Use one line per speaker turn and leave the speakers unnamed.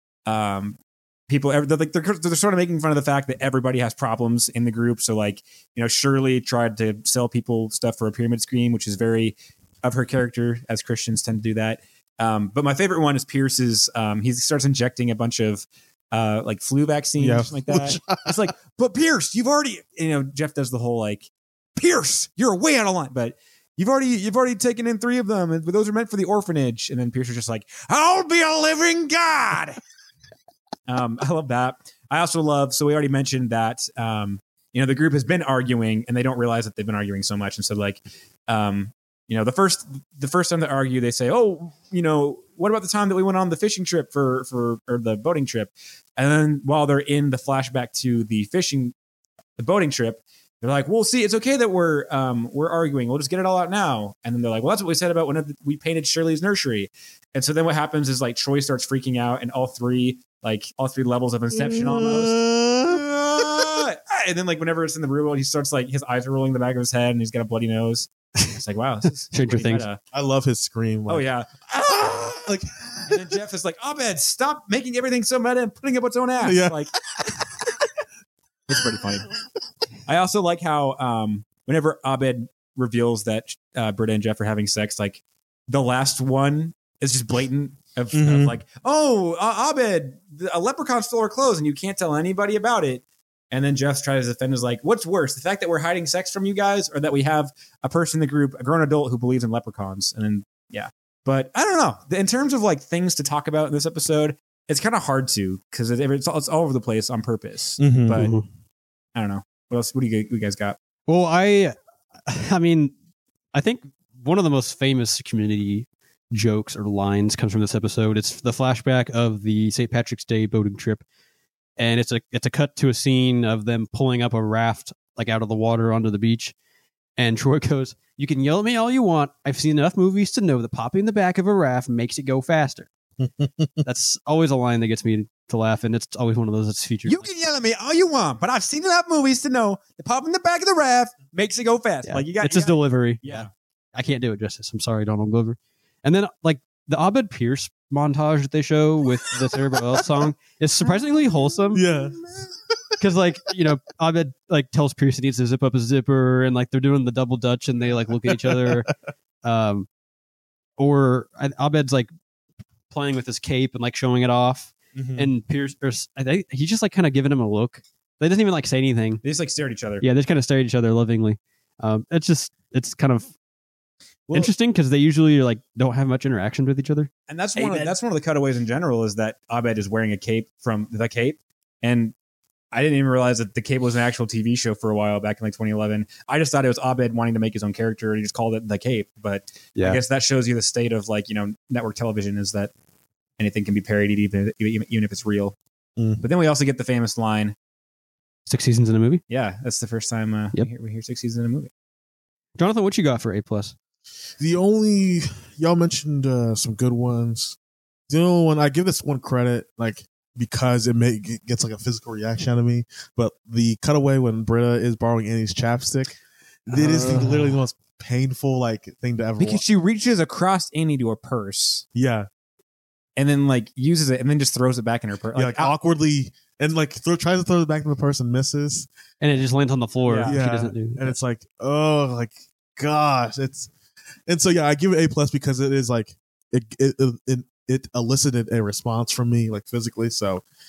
um people ever they're like they're, they're sort of making fun of the fact that everybody has problems in the group so like you know Shirley tried to sell people stuff for a pyramid scheme which is very of her character as Christians tend to do that um, but my favorite one is Pierce's. Um, he starts injecting a bunch of uh, like flu vaccines,
Yeah.
like that. it's like, but Pierce, you've already, you know, Jeff does the whole like, Pierce, you're way out of line, but you've already, you've already taken in three of them, and those are meant for the orphanage. And then Pierce is just like, I'll be a living god. Um, I love that. I also love. So we already mentioned that. Um, you know, the group has been arguing, and they don't realize that they've been arguing so much, and so like, um, you know the first the first time they argue they say oh you know what about the time that we went on the fishing trip for for or the boating trip and then while they're in the flashback to the fishing the boating trip they're like well see it's okay that we're um we're arguing we'll just get it all out now and then they're like well that's what we said about when we painted shirley's nursery and so then what happens is like troy starts freaking out and all three like all three levels of inception almost and then like whenever it's in the real world he starts like his eyes are rolling in the back of his head and he's got a bloody nose it's like wow
Stranger Things.
meta.
I love his scream.
Oh
like,
yeah.
like
And then Jeff is like, Abed, stop making everything so meta and putting up its own ass.
Yeah.
Like it's pretty funny. I also like how um whenever Abed reveals that uh Britta and Jeff are having sex, like the last one is just blatant of, of
Mhm.
like, oh, uh, Abed, a leprechaun stole our clothes and you can't tell anybody about it. And then Jeff tries to defend is like, what's worse, the fact that we're hiding sex from you guys, or that we have a person in the group, a grown adult who believes in leprechauns? And then yeah, but I don't know. In terms of like things to talk about in this episode, it's kind of hard to because it's all, it's all over the place on purpose.
Mhm.
But. I don't know what else. What do you, you guys got?
Well, I, I mean, I think one of the most famous community jokes or lines comes from this episode. It's the flashback of the St. Patrick's Day boating trip, and it's a it's a cut to a scene of them pulling up a raft like out of the water onto the beach, and Troy goes, "You can yell at me all you want. I've seen enough movies to know that popping the back of a raft makes it go faster." That's always a line that gets me to laugh, and it's always one of those that's featured.
You can yell at me all you want, but I've seen enough movies to know the pop in the back of the raft makes it go fast.
Yeah.
Like you got
it's
you
his
got-
delivery.
yeah.
I can't do it justice. I'm sorry, Donald Glover. And then like the Abed Pierce montage that they show with the Sara Bareilles song is surprisingly wholesome
Yeah.
because like you know Abed like tells Pierce he needs to zip up his zipper and like they're doing the double dutch and they like look at each other. Um, or Abed's like playing with his cape and like showing it off,
Mhm.
and Pierce or s- I think he's just like kind of giving him a look. They doesn't even like say anything.
They just like stare at each other.
Yeah, they just kind of stare at each other lovingly. Um, it's just it's kind of
Well,
interesting because they usually like don't have much interaction with each other.
and that's one. Of, that's one of the cutaways in general is that Abed is wearing a cape from the cape, and I didn't even realize that the Cape was an actual TV show for a while back in like 2011. I just thought it was Abed wanting to make his own character and he just called it the Cape. But yeah. I guess that shows you the state of like you know network television is that anything can be parodied even even, even if it's real.
Mm.
But then we also get the famous line.
Six seasons in a movie.
Yeah, that's the first time uh,
Yep.
we, hear, we hear six seasons in a movie.
Jonathan, what you got for A plus?
The only y'all mentioned uh, some good ones. The only one I give this one credit, like because it may it gets like a physical reaction out of me. But the cutaway when Britta is borrowing Annie's chapstick, it is
Uh.
literally the most painful like thing to ever.
Because
watch.
she reaches across Annie to her purse
Yeah,
and then like uses it and then just throws it back in her purse.
yeah, like awkwardly and like throw, tries to throw it back in the person, misses,
And it just lands on the floor.
Yeah.
She
Yeah.
doesn't do.
and it's like oh like gosh, it's and so yeah, I give it A plus because it is like it it it, it elicited a response from me like physically. So,